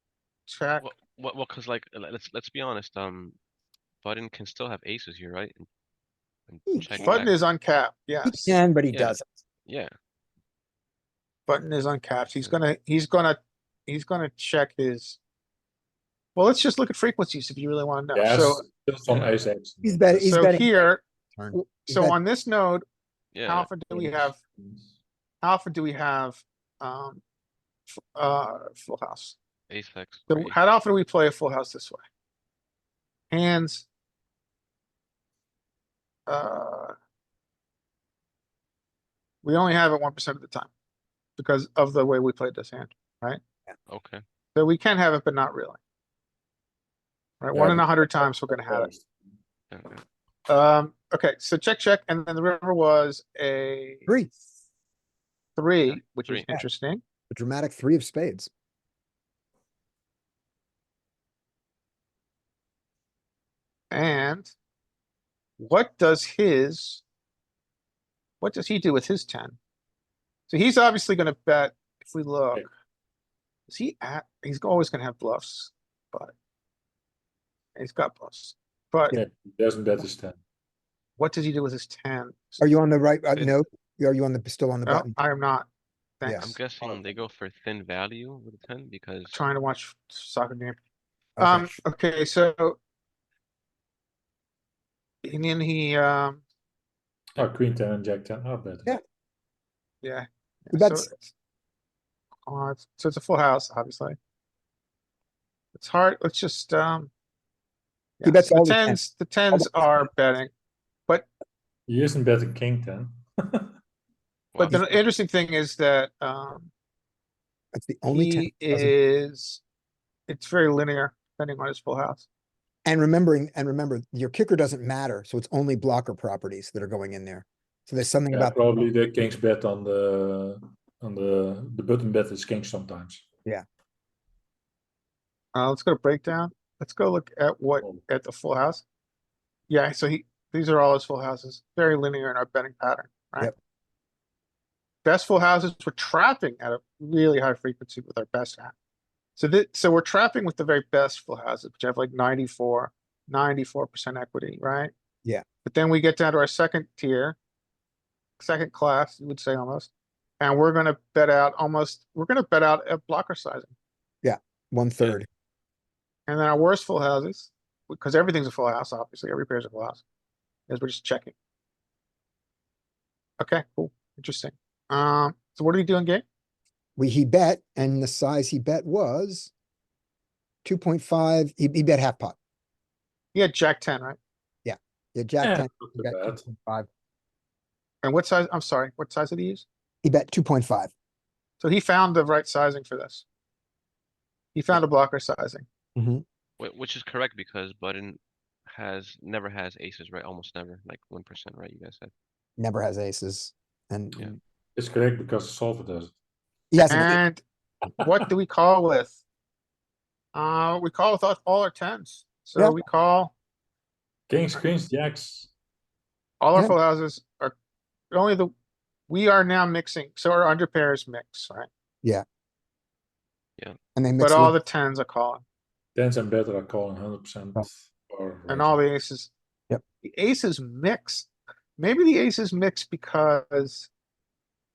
Check. Well, well, well, cause like, l- let's, let's be honest, um, button can still have aces here, right? And- and He check can. Button back. is uncapped, yes. He can, but he Yeah. doesn't. Yeah, Button is uncapped. He's gonna, he's gonna, he's gonna check his. Well, let's just look at frequencies if you really wanna know. Yes, So, just on ace X. He's better, he's so betting. here, turn. w- He's so betting- on this node, how yeah, often do we have, how often do we have, um, f- uh, full house? ace X. So or ace- how often do we play a full house this way? Hands. Uh. We only have it one percent of the time. Because of the way we played this hand. Okay, So we can have it, but not really. Right, Yeah, one in but- a hundred times we're gonna have it. yeah, yeah. Um, okay, so check, check, and then the river was a Three, three, which is Three. interesting. a dramatic three of spades. And what does his, what does he do with his ten? So he's obviously gonna bet if we look. Is he at, he's always gonna have bluffs, but he's got bluffs, but Yeah, he doesn't bet his ten. what does he do with his ten? Are you on the right, uh, It's- no, are you on the, still on the No, button? I am not. Yeah. Thanks. I'm guessing they go for thin value with a ten because, Trying to watch soccer game. Okay. Um, okay, so. And then he, um, Oh, queen ten and jack ten are better. Yeah. yeah. But Yeah, so that's- it's- Uh, it's- so it's a full house, obviously. It's hard, let's just, um. He yeah, bets so the all the tens. tens, the tens are betting, He isn't betting king ten. well, but the interesting thing is that, um, That's the only ten. he he doesn't- is. It's very linear, depending on his full house. And remembering, and remember, your kicker doesn't matter, so it's only blocker properties that are going in there. So there's something Yeah, about, probably the king's bet on the, on the, the button bet is king sometimes. Uh, let's go to breakdown, let's go look at what, Oh. at the full house. Yeah, so he, these are all his full houses, very linear in our betting pattern, right? Yep. Best full houses, we're trapping at a really high frequency with our best hand. So that, so we're trapping with the very best full houses, which have like 94, 94 percent equity, right? Yeah. But then we get down to our second tier. Second class, you would say almost, and we're gonna bet out almost, we're gonna bet out at blocker sizing. one third. And then our worst full houses, because everything's a full house, obviously, every pair's a full house, is we're just checking. Okay, cool, interesting. Um, so what are we doing game? We, he bet, and the size he bet was two point five, he, he bet half pot. He had jack ten, right? Yeah, jack Eh, Yeah, ten, not he too bet bad. 2.5. And what size, I'm sorry, what size did he use? He bet two point five. So he found the right sizing for this. He found a blocker sizing. whi- which is correct because button has, never has aces, right? Almost never, like one percent, right? You guys said. never has aces. And Yeah. It's correct because solver does it. yes, And what do we call with? Uh, we call with all- all our tens. Yeah. So we call Kings, queens, jacks. all our Yeah. full houses are only the, we are now mixing, so our under pairs mix, right? and they mix But all all the tens are calling Tens and better are calling hundred percent. and all the aces. Yep. The aces mix. Maybe the aces mix because